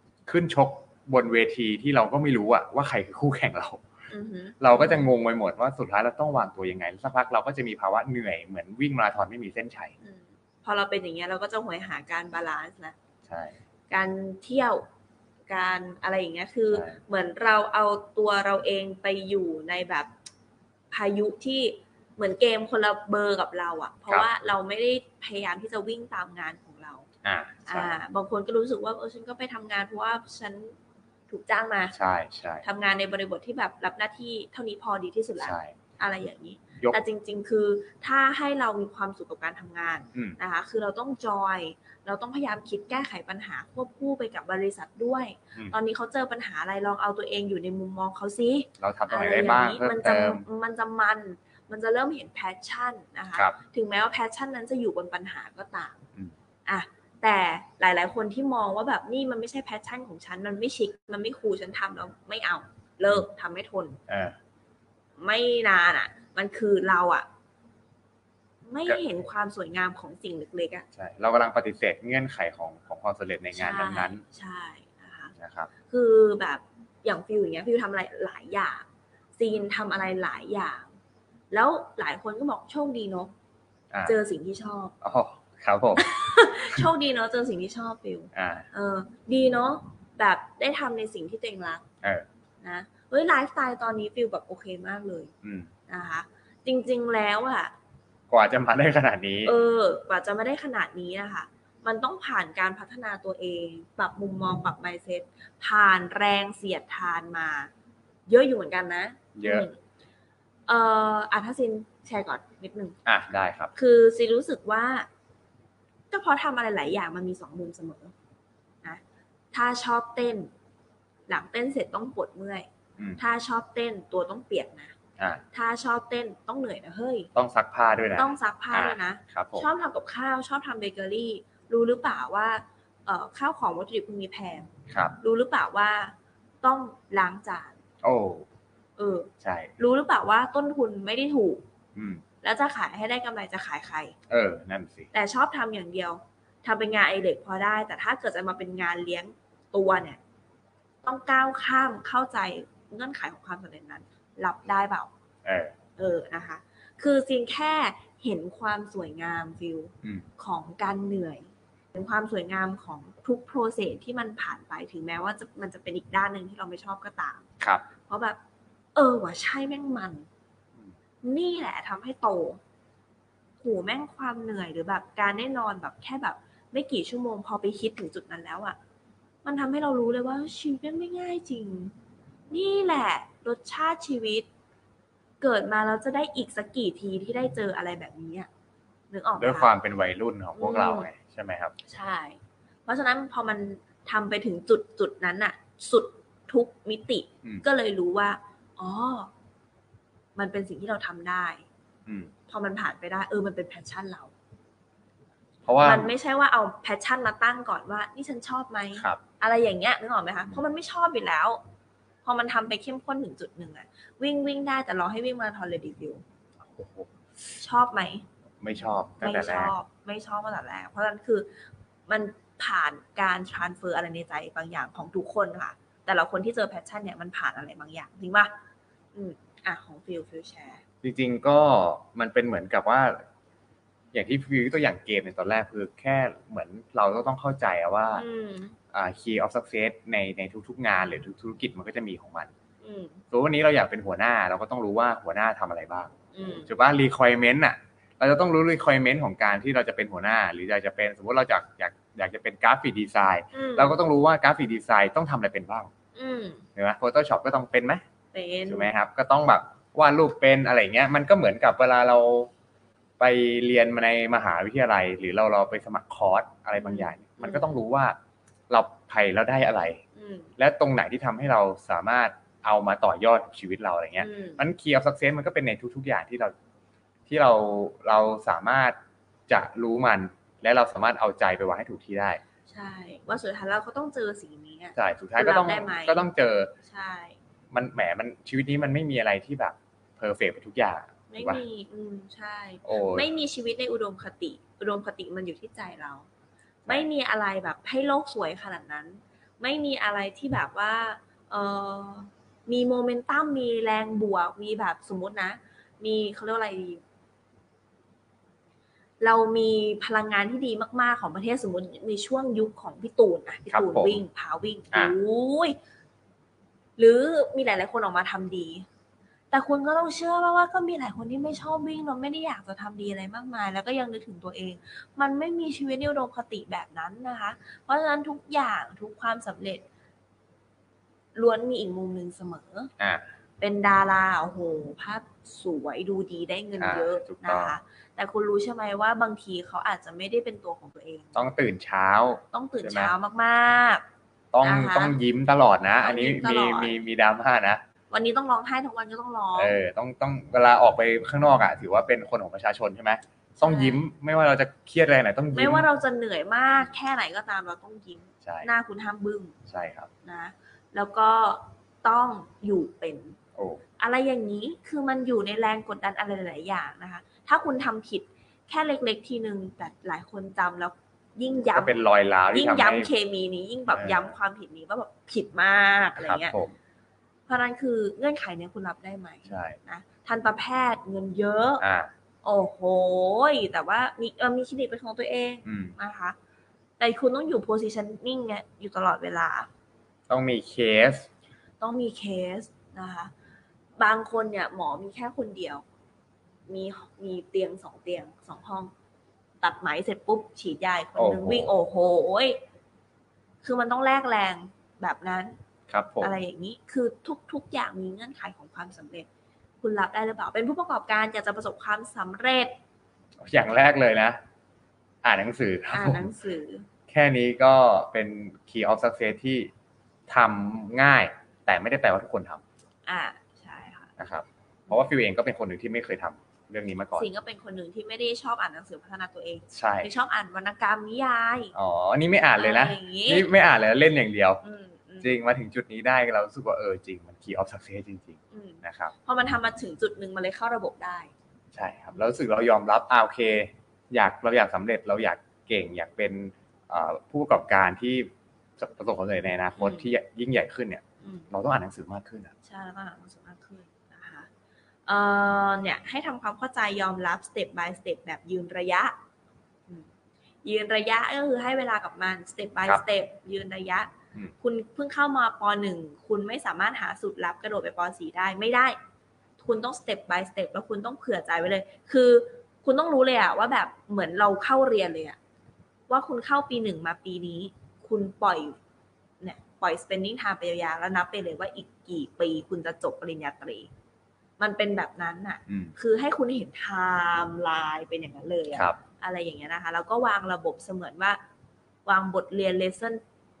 ขึ้นชกบนเวทีที่เราก็ไม่รู้อะว่าใครคือคู่แข่งเรา อือหือ เราก็จะงงไปหมดว่าสุดท้ายเราต้องวางตัวยังไงสักพักเราก็จะมีภาวะเหนื่อยเหมือนวิ่งมาราธอนไม่มีเส้นชัย อืมพอเราเป็นอย่างเงี้ยเราก็จะหวยหาการบาลานซ์นะ ใช่ การเที่ยว การอะไรอย่างเงี้ยคือ ใช่ เหมือนเราเอาตัวเราเองไปอยู่ในแบบพายุที่เหมือนเกมคนละเบอร์กับเราอะ่ะ เพราะว่าเราไม่ได้พยายามที่จะวิ่งตามงานของเรา อ่าใช่ อ่า บางคนก็รู้สึกว่าเออฉันก็ไปทำงานเพราะว่าฉันถูกจ้างมา ใช่ใช่ ทำงานในบริบทที่แบบรับหน้าที่เท่านี้พอดีที่สุดแล้ว ใช่ อะไรอย่างนี้ ยก แต่จริง ๆ คือถ้าให้เรามีความสุขกับการทำงาน อืม นะคะ คือเราต้องจอย เราต้องพยายามคิดแก้ไขปัญหาควบคู่ไปกับบริษัทด้วย อืม ตอนนี้เขาเจอปัญหาอะไรลองเอาตัวเองอยู่ในมุมมองเขาซิ เราทำตรอะงไห ไรอนได้ ย่าง บ้าง นี้ เพิ่ มั ม จะ เติม มันจะมัน มันจะเริ่มเห็นแพชชั่นนะคะ ครับ ถึงแม้ว่าแพชชั่นนั้นจะอยู่บนปัญหาก็ตาม อืม อ่ะแต่หลาย ๆ คนที่มองว่าแบบนี่มันไม่ใช่แพชชั่นของฉัน มันไม่ชิค มันไม่คูลฉันทำแล้วไม่เอา เลิกทำไม่ทน เออ ไม่นานอ่ะ มันคือเราอ่ะ ไม่เห็นความสวยงามของสิ่งเล็กๆอ่ะ ใช่เรากำลังปฏิเสธเงื่อนไขของของความสำเร็จในงานนั้น ใช่ใช่นะคะ ๆนะครับ คือแบบอย่างฟิวอย่างเงี้ยฟิวทำอะไรหลายอย่างซีนทำอะไรหลายอย่าง แล้วหลายคนก็บอกโชคดีเนาะ อ่า เจอสิ่งที่ชอบ อ๋อครับผม โชคดีเนาะเจอสิ่งที่ชอบฟิว อ่า เออดีเนาะแบบได้ทำในสิ่งที่ตัวเองรัก เออ นะเฮ้ยไลฟ์สไตล์ตอนนี้ฟิลแบบโอเคมากเลย อืม นะคะ จริงๆแล้วอะ กว่าจะมาได้ขนาดนี้ เออกว่าจะไม่ได้ขนาดนี้นะคะมันต้องผ่านการพัฒนาตัวเอง ปรับมุมมองปรับ mindset ผ่านแรงเสียดทานมา เยอะอยู่เหมือนกันนะ เยอะ มเอออาทัศินแชร์ก่อนนิดนึง อ่ะได้ครับ คือซีรู้สึกว่า ก็เพราะทำอะไรหลายอย่างมันมีสองมุมเสมอนะถ้าชอบเต้น หลังเต้นเสร็จต้องปวดเมื่อย อืม ถ้าชอบเต้นตัวต้องเปียกนะ อ่า ถ้าชอบเต้นต้องเหนื่อยนะเฮ้ย ต้องซักผ้าด้วยนะ ต้องซักผ้าด้วยนะ ครับผม ชอบทำกับข้าว ชอบทำเบเกอรี่ รู้หรือเปล่าว่าเอ่อข้าวของวัตถุดิบคุณมีแพง ครับ รู้หรือเปล่าว่าต้องล้างจาน โอ้ เออ ใช่ รู้หรือเปล่าว่าต้นทุนไม่ได้ถูก อืม แล้วจะขายให้ได้กำไรจะขายใคร เออ นั่นสิ แต่ชอบทำอย่างเดียวทำเป็นงานไอเด็กพอได้ แต่ถ้าเกิดจะมาเป็นงานเลี้ยงตัวเนี่ย ต้องก้าวข้ามเข้าใจเงื่อนไขของความสำเร็จนั้น รับได้เปล่า เออ เออนะคะ คือซีนแค่เห็นความสวยงามวิว อืม ของการเหนื่อยเห็นความสวยงามของทุกโปรเซสที่มันผ่านไปถึงแม้ว่าจะมันจะเป็นอีกด้านหนึ่งที่เราไม่ชอบก็ตาม ครับ เพราะแบบ เออว่ะใช่แม่งมัน อืม นี่แหละทำให้โตโหูแม่งความเหนื่อยหรือแบบการได้นอนแบบแค่แบบ ไม่กี่ชั่วโมงพอไปคิดถึงจุดนั้นแล้วอะ่ะ มันทำให้เรารู้เลยว่าชีวิตแม่งไม่ง่ายจริง นี่แหละรสชาติชีวิต เกิดมาแล้วจะได้อีกสักกี่ทีที่ได้เจออะไรแบบนี้อะนึกออกไหม ด้วย คะ ความเป็นวัยรุ่นของพวกเรา อืม ไงใช่ไหมครับ ใช่ เพราะฉะนั้นพอมันทำไปถึงจุดจุดนั้นน่ะ สุดทุกมิติ อืม ก็เลยรู้ว่า อ๋อ มันเป็นสิ่งที่เราทำได้ อืม พอมันผ่านไปได้ เออ มันเป็นแพชชั่นเรา เพราะว่า มันไม่ใช่ว่าเอาแพชชั่นมาตั้งก่อนว่า นี่ฉันชอบไหม ครับ อะไรอย่างเงี้ยนึกออกไหมคะ เพราะมันไม่ชอบอยู่แล้ว พอมันทำไปเข้มข้นถึงจุดหนึ่งอะวิ่งวิ่งได้แต่รอให้วิ่งมาราธอนเลยดีวิว โอ้โห ชอบไหม ไม่ชอบตั้ง ไม่ แต่แร ช ก อบไม่ชอบมาแต่แรกเพราะฉะนั้นคือมันผ่านการ transfer อะไรในใจบางอย่างของทุกคนค่ะ แต่ละคนที่เจอ passion เนี่ยมันผ่านอะไรบางอย่างจริงป่ะอืมอ่ะของฟิลฟิลแชร์ จริงๆก็มันเป็นเหมือนกับว่า อย่างที่วิวตัวอย่างเกมในตอนแรกคือแค่เหมือนเราก็ต้องเข้าใจอะว่า อืม อ่า key of success ในในทุกๆงานหรือทุกธุรกิจมันก็จะมีของมัน อืม สมมติวันนี้เราอยากเป็นหัวหน้าเราก็ต้องรู้ว่าหัวหน้าทำอะไรบ้าง อืม ถูกปะ requirement อ่ะ เราจะต้องรู้ requirement ของการที่เราจะเป็นหัวหน้า หรืออยากจะเป็นสมมติเราอยากอยากอยากจะเป็นกราฟิกดีไซน์ อืม เราก็ต้องรู้ว่ากราฟิกดีไซน์ต้องทำอะไรเป็นบ้าง อืม เห็นไหม Photoshop ก็ต้องเป็นไหม เป็น ถูกไหมครับ ก็ต้องแบบวาดรูปเป็นอะไรเงี้ย มันก็เหมือนกับเวลาเราไปเรียนมาในมหาวิทยาลัย หรือเราเราไปสมัครคอร์สอะไรบางอย่าง มันก็ต้องรู้ว่าเราใครแล้วได้อะไร อืม และตรงไหนที่ทำให้เราสามารถเอามาต่อยอดกับชีวิตเราอะไรเงี้ย อืม มันคีย์ออฟสักเซนมันก็เป็นในทุก ๆ อย่างที่เราที่เราเราสามารถจะรู้มัน และเราสามารถเอาใจไปวางให้ถูกที่ได้ ใช่ ว่าสุดท้ายเราก็ต้องเจอสิ่งนี้อะ ใช่สุดท้ายก็ต้อง เราได้ไหม ก็ต้องเจอ ใช่ มันแหมมันชีวิตนี้มันไม่มีอะไรที่แบบเพอร์เฟกต์ทุกอย่าง ไม่ ถูกปะ มีอืมใช่ โอ้ ไม่มีชีวิตในอุดมคติ อุดมคติมันอยู่ที่ใจเรา ไม่มีอะไรแบบให้โลกสวยขนาดนั้น ไม่มีอะไรที่แบบว่าเออมีโมเมนตัม มีแรงบวก มีแบบสมมตินะ มีเขาเรียกว่าอะไรดี เรามีพลังงานที่ดีมาก ๆ ของประเทศสมมติในช่วงยุคของพี่ตูนอะพี่ ครับ ตูน ผม วิ่งพาวิ่ง อ่ะ โอ้ยหรือมีหลาย ๆ คนออกมาทำดี แต่คุณก็ต้องเชื่อว่าว่าก็มีหลายคนที่ไม่ชอบวิ่งเราไม่ได้อยากจะทำดีอะไรมากมาย แล้วก็ยังนึกถึงตัวเอง มันไม่มีชีวิตในอุดมคติแบบนั้นนะคะ เพราะฉะนั้นทุกอย่างทุกความสำเร็จล้วนมีอีกมุมหนึ่งเสมอ อ่า เป็นดาราโอ้โหภาพสวยดูดีได้เงินเยอะ อ่าถูกต้ นะ อง คะ แต่คุณรู้ใช่ไหมว่าบางทีเขาอาจจะไม่ได้เป็นตัวของตัวเอง ต้องตื่นเช้า ต้องตื่น ใช่ไหม เช้ามาก ต้อง นะคะ ต้องยิ้มตลอดนะ ต้อง อันนี้ ยิ้มต มี ลอด มีมีดราม่านะ ๆ วันนี้ต้องร้องไห้ทั้งวันก็ต้องร้อง เออต้องต้องเวลาออกไปข้างนอกอ่ะถือว่าเป็นคนของประชาชนใช่ไหมต้อง ใช่ ยิ้มไม่ว่าเราจะเครียดอะไรไหนต้องยิ้ม ไม่ว่าเราจะเหนื่อยมากแค่ไหนก็ตามเราต้องยิ้ม ใช่ หน้าคุณห้ามบึ้ง ใช่ครับ นะ แล้วก็ต้องอยู่เป็น โอ้ อะไรอย่างนี้คือมันอยู่ในแรงกดดันอะไรหลาย ๆ อย่างนะคะ ถ้าคุณทำผิดแค่เล็ก ๆ ทีนึงแต่หลายคนจำแล้วยิ่ง ก็เป็น ย้ำ รอยร้าวที่ ยิ่ง ทำให้ ย้ำเคมีนี้ ยิ่งแบบ เออ ย้ำความผิดนี้ว่าแบบผิดมากอะไร ครับ เงี้ย ผม เพราะนั้นคือเงื่อนไขเนี้ยคุณรับได้ไหม ใช่ นะทันตแพทย์เงินเยอะ อ่า โอ้โหยแต่ว่ามีเออมีคลินิกเป็นของตัวเอง อืม นะคะ แต่คุณต้องอยู่ positioning เนี่ยอยู่ตลอดเวลา ต้องมีเคส ต้องมีเคสนะคะ บางคนเนี่ย หมอมีแค่คนเดียว มีมีเตียงสองเตียงสองห้อง ตัดไหมเสร็จปุ๊บ ฉีดยาอีกคนนึง โอ้โห วิ่งโอ้โหยคือมันต้องแลกแรงแบบนั้น ครับผม อะไรอย่างนี้ คือทุก ๆ อย่างมีเงื่อนไขของความสำเร็จ คุณรับได้หรือเปล่า เป็นผู้ประกอบการอยากจะประสบความสำเร็จ อย่างแรกเลยนะ อ่านหนังสือครับ อ่าน ผม หนังสือ แค่นี้ก็เป็น key of success ที่ทำง่าย แต่ไม่ได้แปลว่าทุกคนท อ่าใช่ค่ะ ำนะครับ เพราะว่าฟิวเองก็เป็นคนหนึ่งที่ไม่เคยทำเรื่องนี้มาก่อน สิงก็เป็นคนหนึ่งที่ไม่ได้ชอบอ่านหนังสือพัฒนาตัวเอง ใช่ ไม่ชอบอ่านวรรณกรรมนิยาย อ๋ออันนี่ไม่อ่านเลยนะ ไรอย่างนี้ นี่ไม่อ่านเลยเล่นอย่างเดียว อืมอืม จริงมาถึงจุดนี้ได้เรารู้สึกว่าเออจริงมัน key of success จริง อืม ๆ นะครับ พอมันทำมาถึงจุดหนึ่งมันเลยเข้าระบบได้ ใช่ครับแล้วรู้สึกเรายอมรับอาโอเค อยากเราอยากสำเร็จเราอยากเก่ง อยากเป็นเอ่อผู้ประกอบการที่ประสบความสำเร็จในอนาคต อืม ที่ยิ่งใหญ่ขึ้นเนี่ย อืม เราต้องอ่านหนังสือมากขึ้นอะ ใช่แล้วก็หาความสุขมากขึ้นนะคะเอ่อเนี่ยให้ทำความเข้าใจยอมรับสเต็ป by สเต็ปแบบยืนระยะอืมยืนระยะก็คือให้เวลากับมันสเต็ป by สเต็ปยืนระยะ คุณเพิ่งเข้ามาปหนึ่งคุณไม่สามารถหาสูตรลับกระโดดไปปสี่ได้ไม่ได้ คุณต้องสเต็ป by สเต็ปแล้วคุณต้องเผื่อใจไว้เลย คือคุณต้องรู้เลยอะว่าแบบเหมือนเราเข้าเรียนเลยอะว่าคุณเข้าปีหนึ่งมาปีนี้ คุณปล่อยเนี่ยปล่อย spending time ไปยาวๆแล้วนับไปเลยว่าอีกกี่ปีคุณจะจบปริญญาตรี มันเป็นแบบนั้นน่ะ อืม คือให้คุณเห็นไทม์ไลน์เป็นอย่างนั้นเลยอะ ครับ อะไรอย่างเงี้ยนะคะ แล้วก็วางระบบเสมือนว่า วางบทเรียนเลเซน